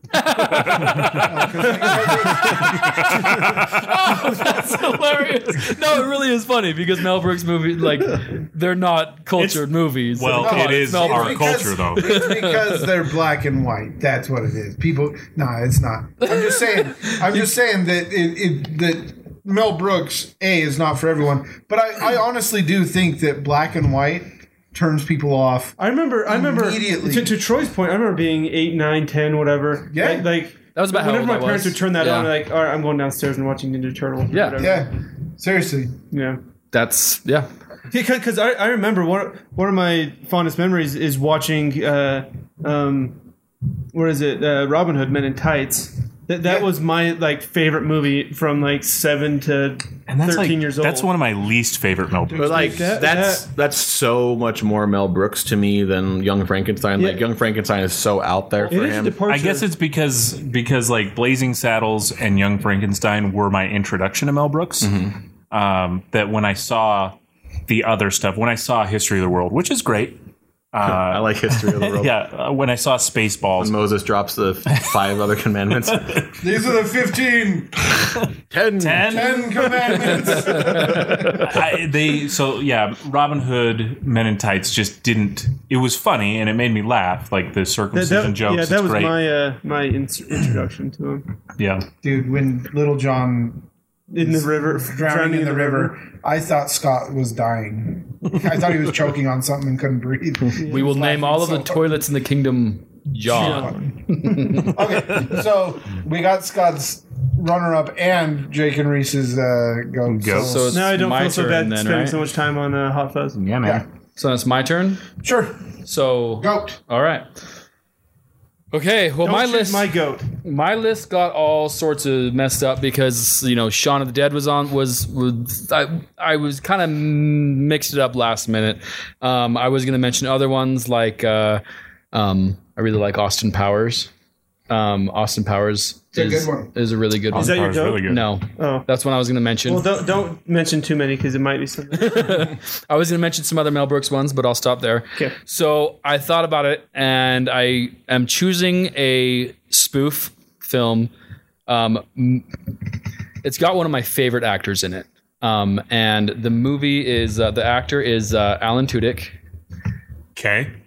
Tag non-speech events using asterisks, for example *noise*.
oh, *laughs* that's hilarious! No, it really is funny because Mel Brooks movies, like they're not cultured movies. well, Come it on, is it's Oh, Mel our Brooks. culture, though. It's because they're black and white. That's what it is. People, nah, it's not. I'm just saying. I'm just saying that it, it that Mel Brooks a is not for everyone. But I, I honestly do think that black and white turns people off. I remember. I remember Immediately. To, to Troy's point, I remember being eight, nine, ten, whatever. Yeah. like, like That was about how whenever old my I parents was. would turn that Yeah. on. Like, all right, I'm going downstairs and watching Ninja Turtle. Yeah. Yeah, seriously. yeah. That's yeah. Because I, I remember one one of my fondest memories is watching uh, um, what is it uh, Robin Hood Men in Tights. That, that was my like favorite movie from like seven to And that's thirteen like, years old. That's one of my least favorite Mel Brooks. But like that- that's that's so much more Mel Brooks to me than Young Frankenstein. Like Yeah. Young Frankenstein is so out there for him. departure. I guess it's because because like Blazing Saddles and Young Frankenstein were my introduction to Mel Brooks. Mm-hmm. Um, that when I saw the other stuff, when I saw History of the World, which is great. Uh, I like History of the *laughs* World. yeah, uh, when I saw Spaceballs, Oh. When Moses drops the five other commandments. These are the 15, *laughs* Ten. 10 *laughs* commandments. I, they so yeah, Robin Hood Men in Tights just didn't. It was funny and it made me laugh, like the that, circumcision that, jokes. yeah, that it's was great. my uh, my in- introduction to him yeah. Dude, when Little John in the river, drowning, in the, river, I thought Scott was dying. I thought he was choking on something and couldn't *laughs* breathe. We will name all of the toilets in the kingdom John. okay, *laughs* so we got Scott's runner-up and Jake and Reese's uh, goat. Goat. So it's- Now I don't My feel so turn bad then, spending right? so much time on uh, Hot Fuzz. Yeah, man. So it's my turn. sure, So goat. all right. Okay, well Don't my shoot list my goat. my list got all sorts of messed up because you know Shaun of the Dead was on was, was I I was kind of mixed it up last minute. Um, I was gonna mention other ones like uh, um, I really like Austin Powers. Um, Austin Powers a good is, one. is a really good Is one. that your Powers is goat? really good. No, Oh. that's one I was gonna mention. Well, don't, don't mention too many because it might be something. I was going to mention some other Mel Brooks ones, but I'll stop there. Okay. So I thought about it, and I am choosing a spoof film. Um, m- it's got one of my favorite actors in it, um, and the movie is uh, the actor is uh, Alan Tudyk, Okay.